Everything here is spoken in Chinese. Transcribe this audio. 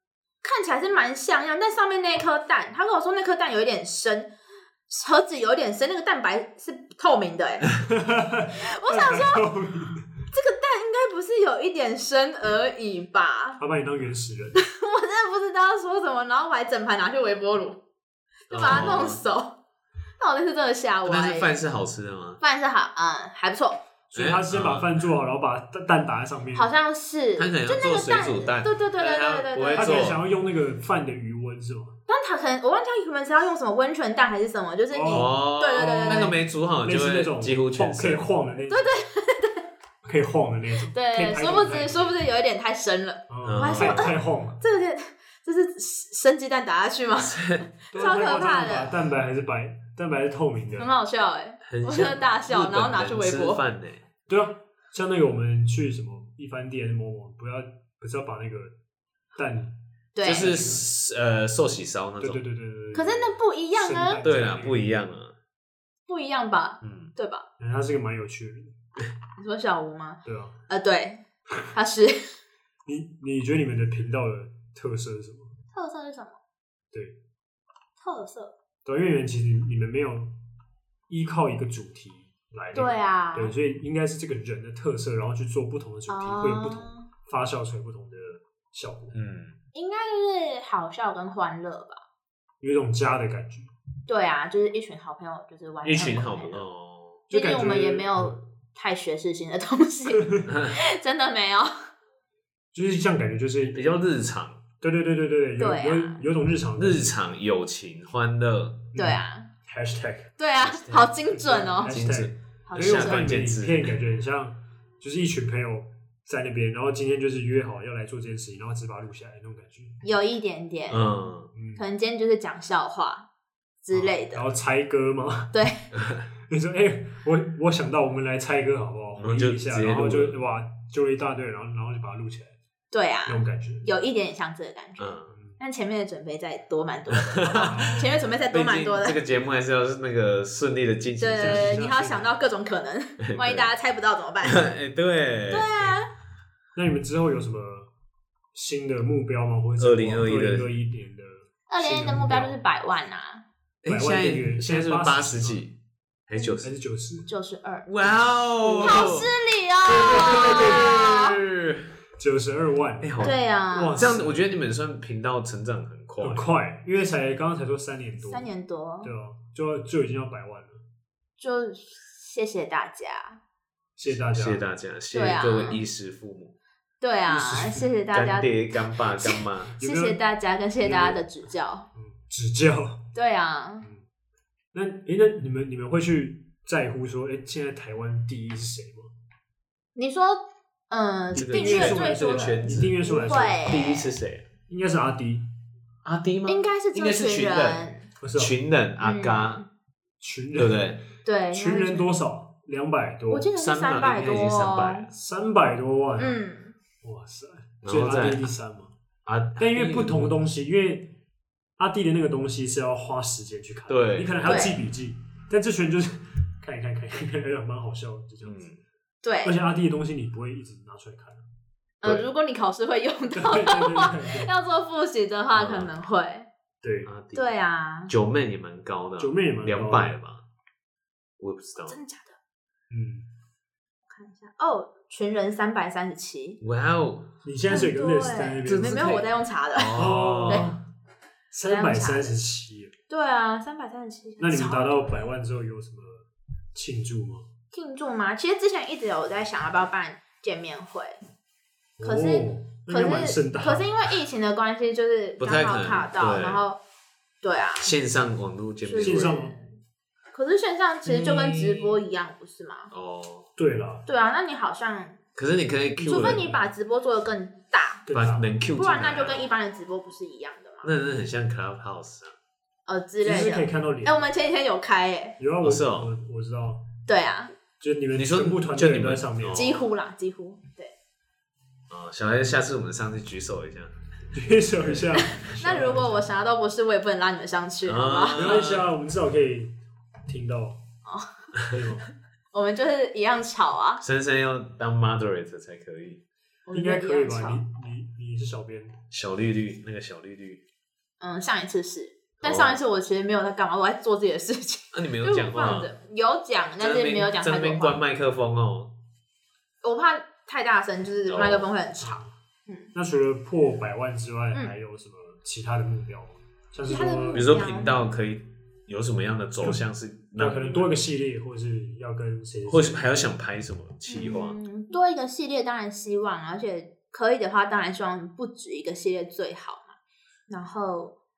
看起来是蛮像样，但上面那颗蛋，他跟我说那颗蛋有一点深。盒子有点深，那个蛋白是透明的、欸，我 想说，这个蛋应该不是有一点深而已吧？ 他把你当原始人，我真的不知道说什么，然后我还整盘拿去微波炉，就把它弄熟。那、我那次真的吓歪。哦但是饭是好吃的吗？饭是好，嗯，还不错，所以他是先哎嗯把饭做好，然后把蛋蛋打在上面。好像是。他可能要就那做个水蛋，煮蛋，对对对对但对他对不对会他对。可能做想要用那个饭的余温是吗？但他可能我忘记他们是要用什么温泉蛋还是什么，就是你、哦哦，对对对对对那个没煮好类就似那种会几乎全晃可以晃的那 身。种，对对对， 可以晃的那种，可以对，拍殊不动态知殊不知有一点太深了，嗯我还太说太晃 了，这个是这是生鸡蛋打下去吗？ 对超太夸可张怕了的吧蛋白还是白，蛋白是透明的很，好笑哎、很我像真的大笑日本然后拿去微波人吃饭呢，对啊，像那个我们去什么一番店某某，不要不是要把那个蛋， 对，就是呃寿喜烧那对对种。对对对，对可是那不一样啊，生蛋对啊，不一样啊。不一样吧，嗯，对吧？嗯他是个蛮有趣的人，你说小吴吗？对啊，呃，对，他是你你觉得你们的频道的特色是什么？ 特色是什么？对，特色。对，啊因为你们其实你们没有依靠一个主题来那个，对啊，对，所以应该是这个人的特色，然后去做不同的主题，会有不同哦发酵出来不同的效果，嗯，应该就是好笑跟欢乐吧。有一种家的感觉。对啊，就是一群好朋友，就是玩一群好朋朋友友。哦。就毕感竟觉嗯我们也没有太学术性的东西，真的没有。就是像感觉就是比较日常，对对对对对有对啊有有种日常嗯日常友情欢乐，对啊， hashtag 对啊，好精准哦，精致。好因为精我像看关你的键字影片，感觉很像就是一群朋友在那边，然后今天就是约好要来做这件事情，然后只把它录下来那种感觉，有一点点。嗯，嗯，可能今天就是讲笑话之类的然。后猜歌嘛， 对，你说哎、我我想到我们来猜歌好不好？我回们就忆一下，直接然后录就了哇揪了一大堆，然后然后就把它录起来，对啊那，种感觉。有一点点像这个感觉。嗯，但前面的准备再多蛮多的， 啊前面准备再多毕蛮竟多的这。个节目还是要那个顺利的进行对下对去。对，你还要想到各种可能，万一大家猜不到怎么 办？哎，对，对啊，那你们之后有什么新的目标吗？或者2021的二一年的二零一的目标就是百万啊，百哎，万现在订阅现在是不是现在八80十几还是九还十是？九十？就是二。哇哦，好啊失礼哦！对九十二万，哎，好，对啊哇，这样子我觉得你们算频道成长很快，很快，因为才刚刚才说三年多，三，年多对啊，就就已经要百万了，就谢谢大家。谢谢大家，谢谢大家，谢对谢啊各位衣食父母、对啊，是谢谢大干家，爹、干爸、干 妈。谢谢大家跟谢谢大家的指教。嗯，指教。对啊，那诶，那你们你们会去在乎说，诶，现在台湾第一是谁吗？你说，嗯，这个订订阅阅数最这多个的圈你子订阅数来不说，会，第一是谁？应该是阿迪，阿迪吗？应该是应这该是群群人，人，嗯不是哦群人阿嘎，群对人不对？对，群人多少？两百多，我记得是三百百应该已经三百多了，，三百多万，，嗯，哇塞，然所以后阿再迪第三嘛。阿，但因为不同的东西，因为阿弟的那个东西是要花时间去看，对你可能还要记笔记，但这群就是 看一看看一看，看一看蛮好笑的，就这样子。嗯，对而，且阿弟的东西你不会一直拿出 来看，呃，对如果你考试会用对到对的话，对要做复习的话嗯可能会，对对，阿迪，对，啊，九妹也蛮高的啊，九妹也蛮高的两百吧，我也不知道。真的假的？嗯，我看一下，哦，群人三百三十七，哇哦，你现在是有个很多 list 在那欸没边有这没有我在用查的，哦，三百三十七，对啊，三百三十七，那你们达超到百万之后有什么庆祝吗？庆祝吗？其实之前一直有在想要不要办见面会，可是哦那可应该蛮盛是大的，可是因为疫情的关系，就是不太刚可好能卡到，对然后对啊，线上网络见面会，线上吗可是线上其实就跟直播一样，不是吗？哦，对啦，对啊，那你好像，可是你可以 Q，除非人你把直播做的更大，更把大能 Q，不然那就进来啊跟一般的直播不是一样的嘛。那真的很像 Clubhouse 啊，呃之其实类是可以的。看到脸哎、。我们前几天有开哎、有啊，哦我是哦我我知道，对啊，就你们你说全部团就队人你都们在上面 哦，几乎啦，几乎对。哦，小黑，下次我们上去举手一下。举手一下。 那如果我啥都不是，我也不能拉你们上去，好吗？没关系啊，我们至少可以听到。哦，可以吗？我们就是一样吵啊，深深要当 moderate 才可以。我应们就该一可以样吧？吵。你你你是小编，小绿绿，那个小绿绿，嗯，上一次是，但上一次我其实没有在干嘛，我在做自己的事情，那、你没 就哦有讲是话放啊，着有讲，但在是那没边有讲在太那多边关话，麦克风哦。我怕太大声，就是哦麦克风会很吵。那除了破百万之外，嗯还有什么其他的目标吗？像是其他的目说比，如说频道可以有什么样的走向是那那可能多一个，系列，或是要跟谁？或许还有想拍什么企划，嗯，多一个系列当然希望，啊而且可以的话，当然希望不止一个系列最好嘛。然后，